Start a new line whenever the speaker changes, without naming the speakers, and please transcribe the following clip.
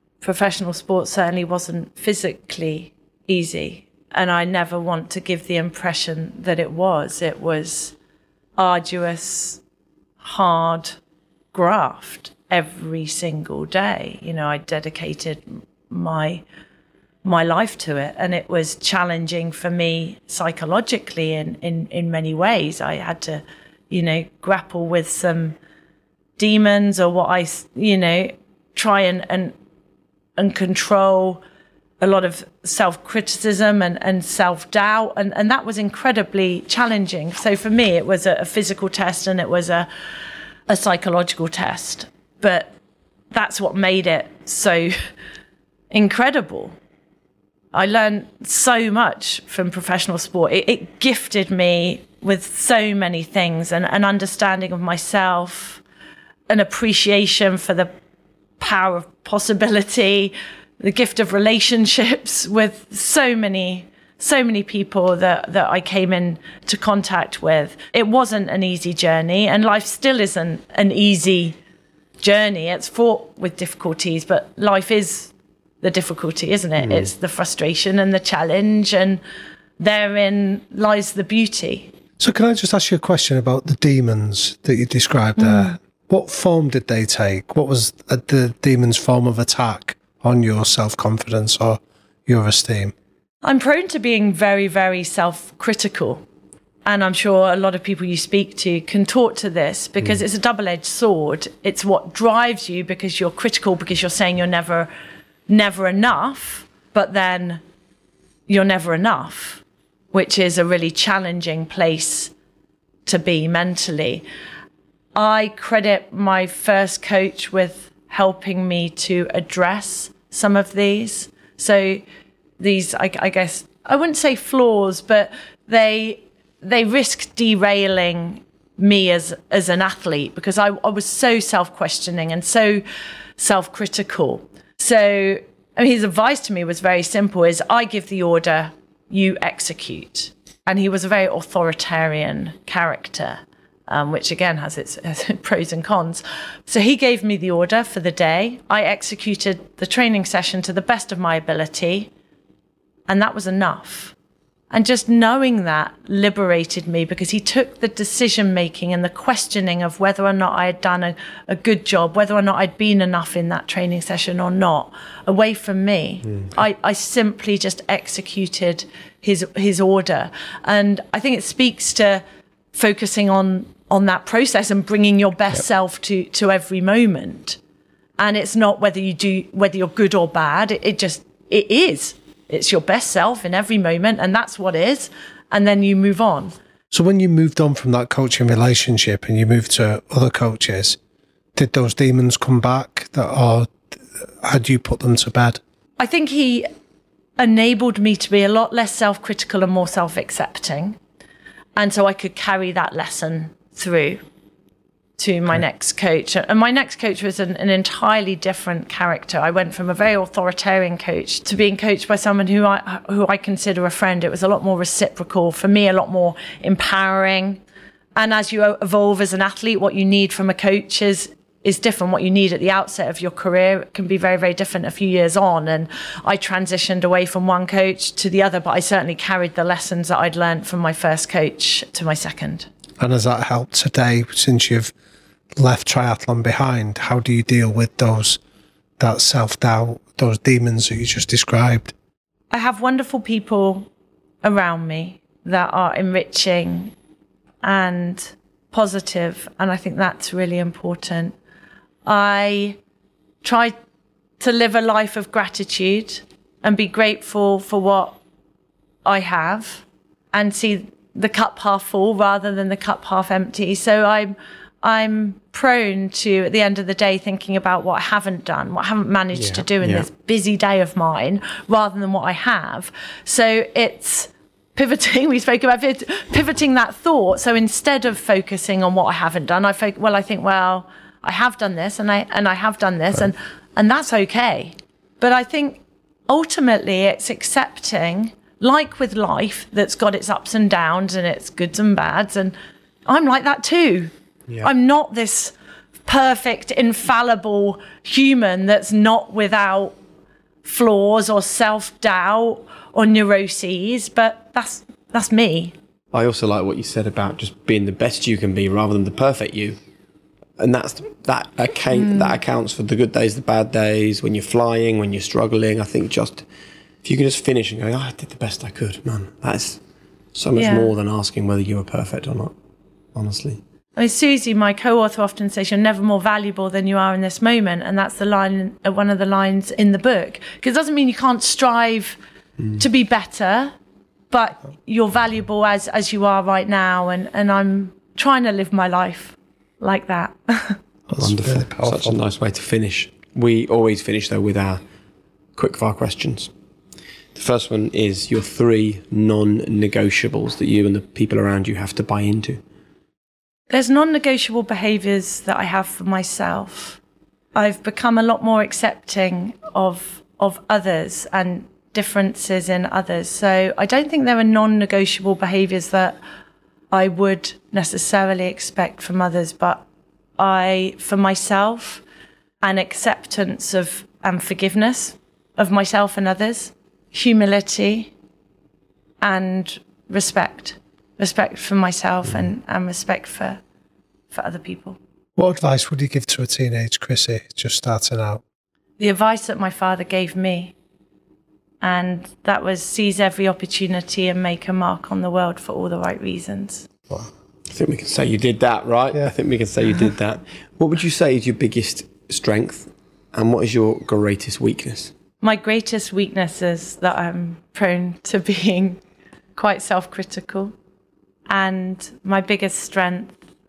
professional sports certainly wasn't physically easy. And I never want to give the impression that it was. It was arduous, hard graft every single day. You know, I dedicated my my life to it and it was challenging for me psychologically in, in, in many ways. I had to, you know, grapple with some demons or what I, you know, try and, and, and control a lot of self criticism and, and self doubt. And, and that was incredibly challenging. So for me, it was a, a physical test and it was a, a psychological test but that's what made it so incredible. I learned so much from professional sport. It, it gifted me with so many things and an understanding of myself, an appreciation for the power of possibility, the gift of relationships with so many so many people that that I came into contact with. It wasn't an easy journey and life still isn't an easy journey. It's fraught with difficulties, but life is the difficulty, isn't it? Mm. It's the frustration and the challenge, and therein lies the beauty.
So, can I just ask you a question about the demons that you described there? Mm. What form did they take? What was the demon's form of attack on your self confidence or your esteem?
I'm prone to being very, very self critical. And I'm sure a lot of people you speak to can talk to this because mm. it's a double edged sword. It's what drives you because you're critical, because you're saying you're never, never enough, but then you're never enough, which is a really challenging place to be mentally. I credit my first coach with helping me to address some of these. So these, I, I guess, I wouldn't say flaws, but they they risk derailing me as as an athlete because I, I was so self questioning and so self critical. So I mean, his advice to me was very simple: is I give the order, you execute. And he was a very authoritarian character, um, which again has its, has its pros and cons. So he gave me the order for the day. I executed the training session to the best of my ability, and that was enough. And just knowing that liberated me because he took the decision making and the questioning of whether or not I had done a, a, good job, whether or not I'd been enough in that training session or not, away from me. Mm. I, I simply just executed his his order. And I think it speaks to focusing on on that process and bringing your best yep. self to to every moment. And it's not whether you do whether you're good or bad. It, it just it is it's your best self in every moment, and that's what is. And then you move on.
So when you moved on from that coaching relationship and you moved to other coaches, did those demons come back? That or had you put them to bed?
I think he enabled me to be a lot less self-critical and more self-accepting, and so I could carry that lesson through to my next coach. And my next coach was an, an, entirely different character. I went from a very authoritarian coach to being coached by someone who I who I consider a friend. It was a lot more reciprocal for me, a lot more empowering. And as you evolve as an athlete, what you need from a coach is is different. What you need at the outset of your career can be very, very different a few years on. And I transitioned away from one coach to the other, but I certainly carried the lessons that I'd learned from my first coach to my second.
And has that helped today since you've left triathlon behind, how do you deal with those that self doubt, those demons that you just described?
I have wonderful people around me that are enriching and positive, and I think that's really important. I try to live a life of gratitude and be grateful for what I have and see the cup half full rather than the cup half empty. So I'm I'm prone to, at the end of the day, thinking about what I haven't done, what I haven't managed yeah, to do in yeah. this busy day of mine, rather than what I have. So it's pivoting. We spoke about pivoting that thought. So instead of focusing on what I haven't done, I fo- well, I think, well, I have done this, and I and I have done this, right. and and that's okay. But I think ultimately, it's accepting, like with life, that's got its ups and downs and its goods and bads, and I'm like that too. Yeah. I'm not this perfect, infallible human that's not without flaws or self doubt or neuroses, but that's that's me.
I also like what you said about just being the best you can be rather than the perfect you. And that's that account, mm. that accounts for the good days, the bad days, when you're flying, when you're struggling. I think just if you can just finish and go, oh, I did the best I could, man, that's so much yeah. more than asking whether you were perfect or not, honestly.
I mean, Susie, my co-author, often says you're never more valuable than you are in this moment, and that's the line, uh, one of the lines in the book. Because it doesn't mean you can't strive mm. to be better, but you're valuable as as you are right now, and and I'm trying to live my life like that.
Wonderful, really such a nice way to finish. We always finish though with our quick fire questions. The first one is your three non-negotiables that you and the people around you have to buy into.
There's non negotiable behaviors that I have for myself. I've become a lot more accepting of, of others and differences in others. So I don't think there are non negotiable behaviors that I would necessarily expect from others, but I, for myself, an acceptance of and forgiveness of myself and others, humility, and respect respect for myself and, and respect for for other people.
What advice would you give to a teenage Chrissie just starting out?
The advice that my father gave me And that was seize every opportunity and make a mark on the world for all the right reasons.
I think we can say you did that, right?
Yeah.
I think we can say you did that. What would you say is your biggest strength and what is your greatest weakness?
My greatest weakness is that I'm prone to being quite self critical. And my biggest strength